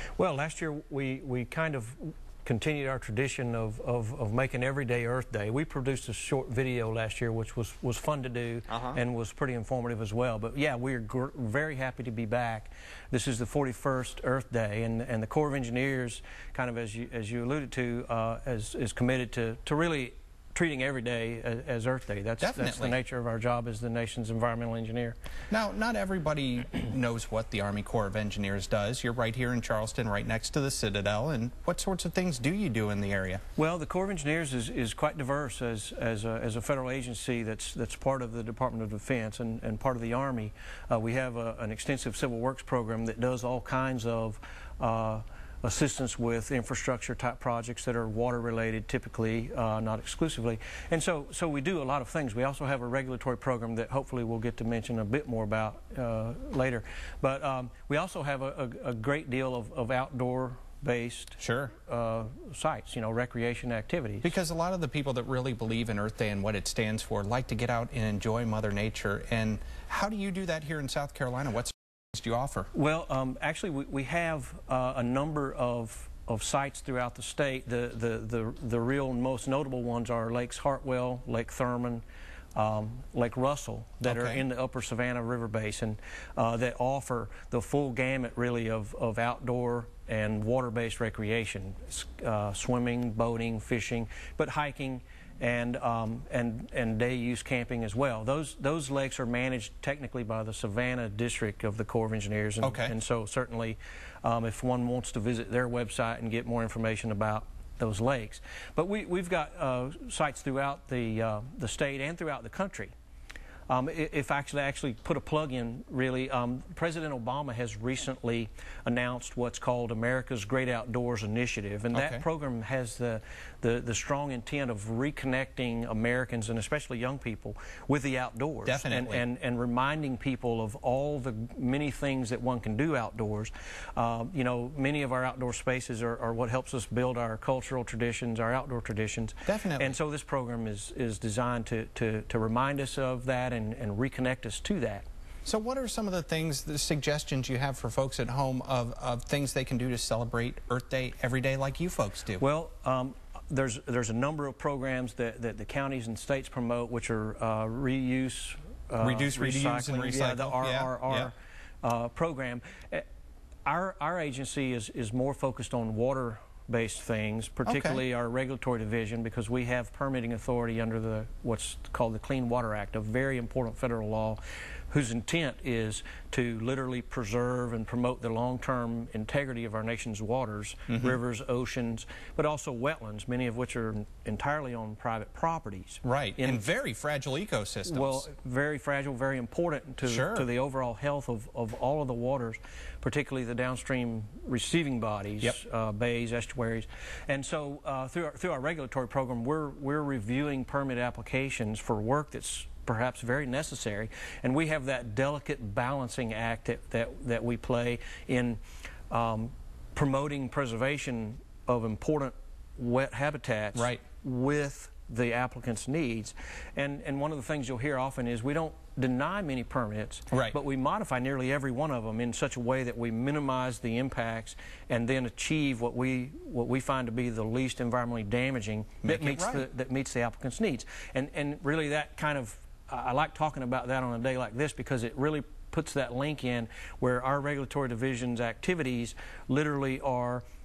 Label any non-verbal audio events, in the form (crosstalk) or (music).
Well, last year we, we kind of continued our tradition of, of, of, making every day Earth Day. We produced a short video last year, which was, was fun to do uh -huh. and was pretty informative as well. But yeah, we're very happy to be back. This is the 41st Earth Day, and, and the Corps of Engineers, kind of as you, as you alluded to, uh, is, is committed to, to really treating every day as, as Earth Day. That's, that's the nature of our job as the nation's environmental engineer. Now, not everybody (clears throat) knows what the Army Corps of Engineers does. You're right here in Charleston, right next to the Citadel. And what sorts of things do you do in the area? Well, the Corps of Engineers is, is quite diverse as, as, a, as a federal agency that's, that's part of the Department of Defense and, and part of the Army. Uh, we have a, an extensive civil works program that does all kinds of uh, assistance with infrastructure type projects that are water related typically, uh, not exclusively. And so, so we do a lot of things. We also have a regulatory program that hopefully we'll get to mention a bit more about uh, later. But um, we also have a, a, a great deal of, of outdoor based sure. uh, sites, you know, recreation activities. Because a lot of the people that really believe in Earth Day and what it stands for like to get out and enjoy Mother Nature. And how do you do that here in South Carolina? What's do you offer? Well, um, actually, we, we have uh, a number of of sites throughout the state. The, the, the, the real most notable ones are Lakes Hartwell, Lake Thurmond, um, Lake Russell that okay. are in the upper Savannah River Basin uh, that offer the full gamut really of, of outdoor and water-based recreation, uh, swimming, boating, fishing, but hiking and um, and and day use camping as well. Those those lakes are managed technically by the Savannah District of the Corps of Engineers, and, okay. and so certainly, um, if one wants to visit their website and get more information about those lakes, but we we've got uh, sites throughout the uh, the state and throughout the country um, if actually actually put a plug in, really, um, President Obama has recently announced what's called America's Great Outdoors Initiative, and that program has the, the, the strong intent of reconnecting Americans and especially young people with the outdoors, definitely, and, and, and reminding people of all the many things that one can do outdoors. Uh, you know, many of our outdoor spaces are, are what helps us build our cultural traditions, our outdoor traditions, definitely, and so this program is is designed to to, to remind us of that and, and reconnect us to that. So what are some of the things, the suggestions you have for folks at home of, of things they can do to celebrate Earth Day every day like you folks do? Well, um, there's, there's a number of programs that, that the counties and states promote, which are uh, reuse, uh, reduce, recycle, and recycle. Yeah, the RRR yeah, yeah. Uh, program. Uh, our, our agency is, is more focused on water based things, particularly okay. our regulatory division, because we have permitting authority under the what's called the Clean Water Act, a very important federal law whose intent is to literally preserve and promote the long-term integrity of our nation's waters, mm -hmm. rivers, oceans, but also wetlands, many of which are entirely on private properties. Right, in, and very fragile ecosystems. Well, very fragile, very important to, sure. to the overall health of, of all of the waters, particularly the downstream receiving bodies, yep. uh, bays, estuaries. And so uh, through, our, through our regulatory program, we're, we're reviewing permit applications for work that's perhaps very necessary. And we have that delicate balancing act that, that, that we play in um, promoting preservation of important wet habitats right. with the applicant's needs. And, and one of the things you'll hear often is we don't deny many permits, right. but we modify nearly every one of them in such a way that we minimize the impacts and then achieve what we what we find to be the least environmentally damaging Make that meets right. the that meets the applicant's needs. And and really that kind of I like talking about that on a day like this because it really puts that link in where our regulatory division's activities literally are